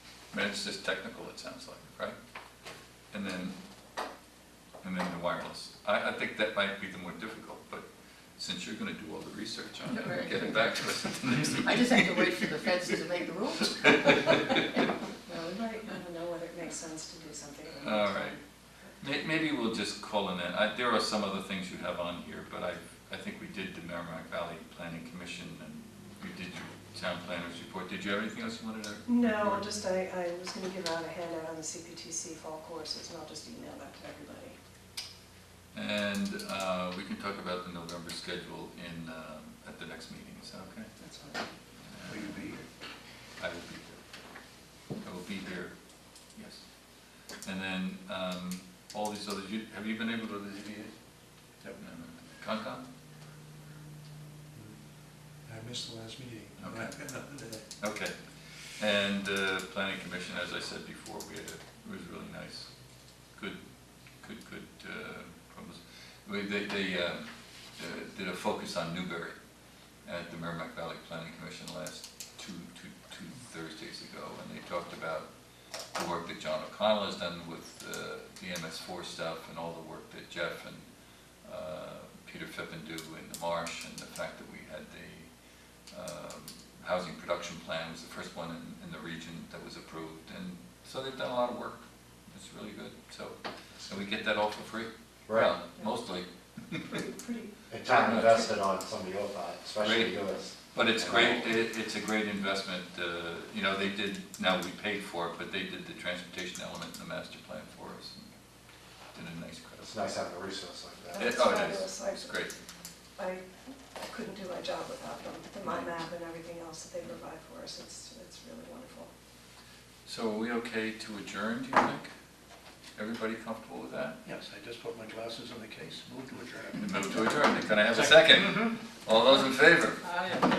I mean, it's just technical, it sounds like, right? And then, and then the wireless. I, I think that might be the more difficult, but since you're gonna do all the research on it, and get it back to us at the next meeting. I just have to wait for the feds to make the rules. Well, we might want to know whether it makes sense to do something. or not. All right. May- Maybe we'll just call in it. I- There are some other things you have on here, but I, I think we did the Merrimack Valley Planning Commission and we did your town planners report. Did you have anything else you wanted to? No, report? just I, I was gonna give out a handout on the CPTC fall courses, and I'll just email that to everybody. And uh, we can talk about the November schedule in, um, at the next meeting, is that okay? That's fine. Will you be here? I will be here. I will be here, yes. And then, um, all these others, you, have you been able to visit yet? Yep. Concom? I missed the last meeting. uh, Okay. I've got nothing today. Okay. And uh, planning commission, as I said before, we had, a- it was really nice. Good, good, good, uh, promise. We- They, they uh, uh, did a focus on Newberry at the Merrimack Valley Planning Commission last two, two, two Thursdays ago. And they talked about the work that John O'Connell has done with uh, the MS four stuff and all the work that Jeff and uh, Peter Fippen do in the marsh and the fact that we had the um, housing production plan was the first one in, in the region that was approved, and so they've done a lot of work. It's really good, so, so we get that all for free? Right, Well, Mostly, Pretty, pretty, and time invested on some of your part, especially yours. but it's great, it, it's a great investment, uh, you know, they did, now we paid for it, but they did the transportation element in the master plan for us, and did a nice credit. It's nice having a resource like that. It- Oh, it is, it's great, I I couldn't do my job without them, the mind map and everything else that they provide for us, it's, it's really wonderful. so are we okay to adjourn, do you think? Everybody comfortable with that? Yes, I just put my glasses on the case, moved to adjourn. Mm-hmm. Move to adjourn, can I have a second? All those in favor? Aye.